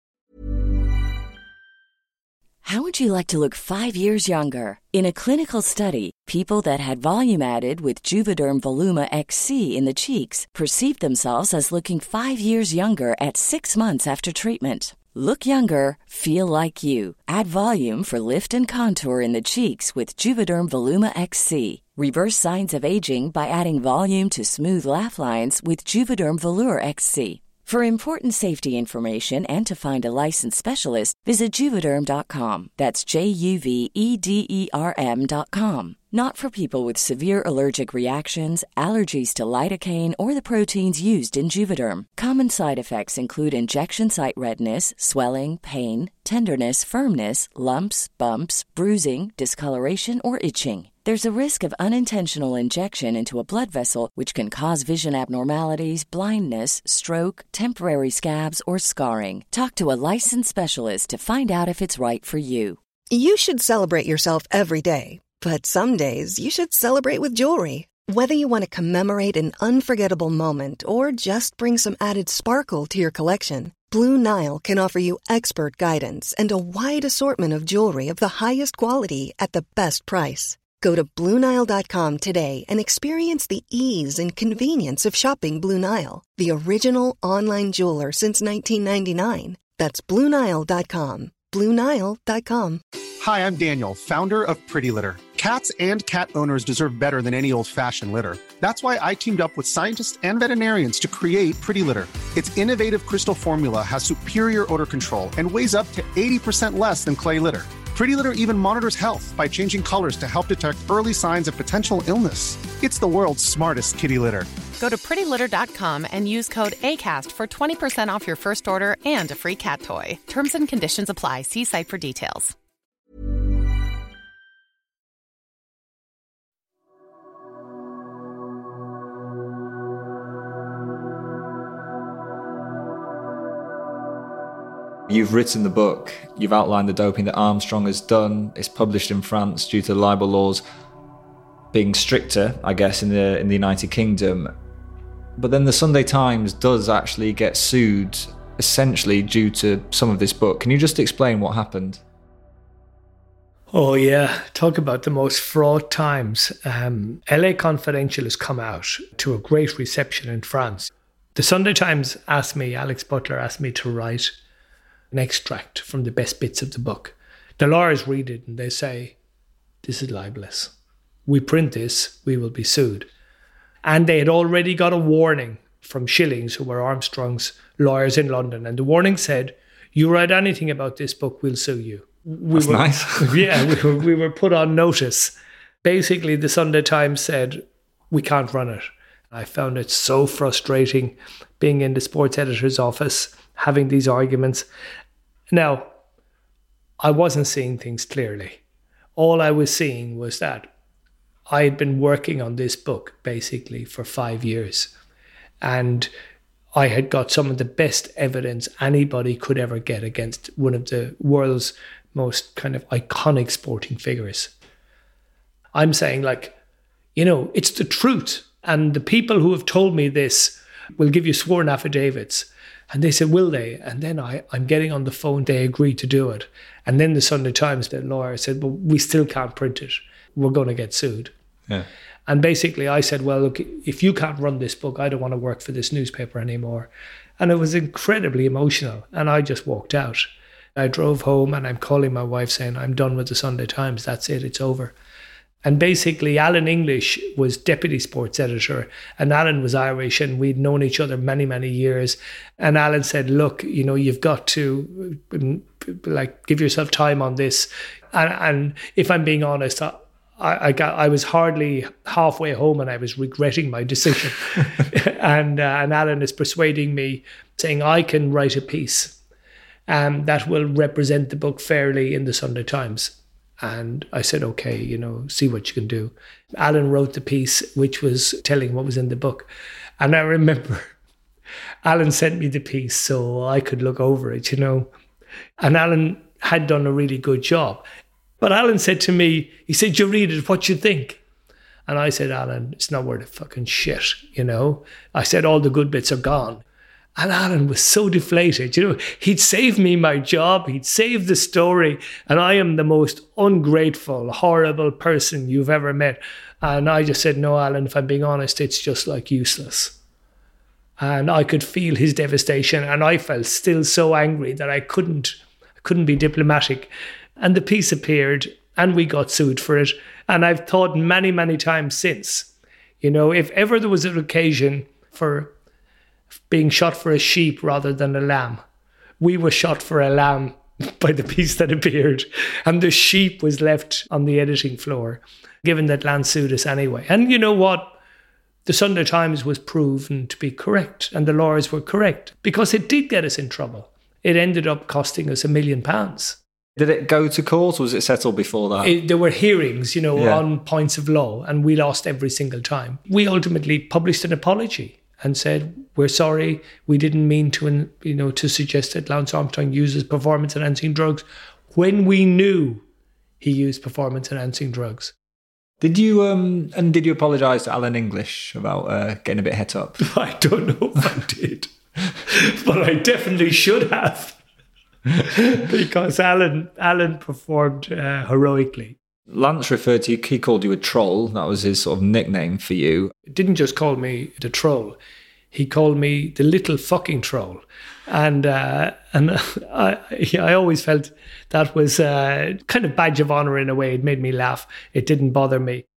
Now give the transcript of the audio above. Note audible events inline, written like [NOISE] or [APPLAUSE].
How would you like to look five years younger? In a clinical study, people that had volume added with Juvederm Voluma XC in the cheeks perceived themselves as looking five years younger at six months after treatment. Look younger, feel like you. Add volume for lift and contour in the cheeks with Juvederm Voluma XC. Reverse signs of aging by adding volume to smooth laugh lines with Juvederm Vollure XC. For important safety information and to find a licensed specialist, visit juvederm.com. That's J U V E D E R M.com. Not for people with severe allergic reactions, allergies to lidocaine, or the proteins used in Juvederm. Common side effects include injection site redness, swelling, pain, tenderness, firmness, lumps, bumps, bruising, discoloration, or itching. There's a risk of unintentional injection into a blood vessel, which can cause vision abnormalities, blindness, stroke, temporary scabs, or scarring. Talk to a licensed specialist to find out if it's right for you. You should celebrate yourself every day, but some days you should celebrate with jewelry. Whether you want to commemorate an unforgettable moment or just bring some added sparkle to your collection, Blue Nile can offer you expert guidance and a wide assortment of jewelry of the highest quality at the best price. Go to BlueNile.com today and experience the ease and convenience of shopping Blue Nile, the original online jeweler since 1999. That's BlueNile.com. BlueNile.com. Hi, I'm Daniel, founder of Pretty Litter. Cats and cat owners deserve better than any old fashioned litter. That's why I teamed up with scientists and veterinarians to create Pretty Litter. Its innovative crystal formula has superior odor control and weighs up to 80% less than clay litter. Pretty Litter even monitors health by changing colors to help detect early signs of potential illness. It's the world's smartest kitty litter. Go to prettylitter.com and use code ACAST for 20% off your first order and a free cat toy. Terms and conditions apply. See site for details. You've written the book, you've outlined the doping that Armstrong has done. It's published in France due to libel laws being stricter, I guess, in the in the United Kingdom. But then the Sunday Times does actually get sued essentially due to some of this book. Can you just explain what happened? Oh yeah, talk about the most fraught times. Um, LA Confidential has come out to a great reception in France. The Sunday Times asked me, Alex Butler asked me to write an extract from the best bits of the book. The lawyers read it and they say, This is libelous. We print this, we will be sued. And they had already got a warning from Schillings, who were Armstrong's lawyers in London. And the warning said, You write anything about this book, we'll sue you. We That's were, nice. [LAUGHS] yeah, we were, we were put on notice. Basically, the Sunday Times said, We can't run it. I found it so frustrating being in the sports editor's office, having these arguments. Now, I wasn't seeing things clearly. All I was seeing was that I had been working on this book basically for five years. And I had got some of the best evidence anybody could ever get against one of the world's most kind of iconic sporting figures. I'm saying, like, you know, it's the truth. And the people who have told me this will give you sworn affidavits. And they said, Will they? And then I, I'm getting on the phone, they agreed to do it. And then the Sunday Times, the lawyer said, But we still can't print it. We're going to get sued. Yeah. And basically, I said, Well, look, if you can't run this book, I don't want to work for this newspaper anymore. And it was incredibly emotional. And I just walked out. I drove home and I'm calling my wife saying, I'm done with the Sunday Times. That's it, it's over. And basically, Alan English was deputy sports editor, and Alan was Irish, and we'd known each other many, many years. And Alan said, "Look, you know, you've got to like give yourself time on this." And, and if I'm being honest, I, I got I was hardly halfway home, and I was regretting my decision. [LAUGHS] and uh, and Alan is persuading me, saying I can write a piece um, that will represent the book fairly in the Sunday Times. And I said, okay, you know, see what you can do. Alan wrote the piece, which was telling what was in the book. And I remember [LAUGHS] Alan sent me the piece so I could look over it, you know. And Alan had done a really good job. But Alan said to me, he said, You read it, what you think? And I said, Alan, it's not worth a fucking shit, you know. I said, all the good bits are gone. And Alan was so deflated. You know, he'd saved me my job, he'd saved the story, and I am the most ungrateful, horrible person you've ever met. And I just said, No, Alan, if I'm being honest, it's just like useless. And I could feel his devastation, and I felt still so angry that I couldn't couldn't be diplomatic. And the piece appeared, and we got sued for it. And I've thought many, many times since, you know, if ever there was an occasion for being shot for a sheep rather than a lamb, we were shot for a lamb [LAUGHS] by the piece that appeared. And the sheep was left on the editing floor, given that Lance sued us anyway. And you know what? The Sunday Times was proven to be correct, and the lawyers were correct because it did get us in trouble. It ended up costing us a million pounds. Did it go to court or was it settled before that? It, there were hearings, you know, Yeah. on points of law, and we lost every single time. We ultimately published an apology and said, "We're sorry. We didn't mean to, you know, to suggest that Lance Armstrong uses performance-enhancing drugs when we knew he used performance-enhancing drugs." Did you um and did you apologise to Alan English about uh, getting a bit het up? [LAUGHS] I don't know if I did, but I definitely should have, [LAUGHS] because Alan Alan performed uh, heroically. Lance referred to you. He called you a troll. That was his sort of nickname for you. didn't just call me the troll. He called me the little fucking troll, and uh, and [LAUGHS] I I always felt that was uh, kind of badge of honor in a way. It made me laugh. It didn't bother me.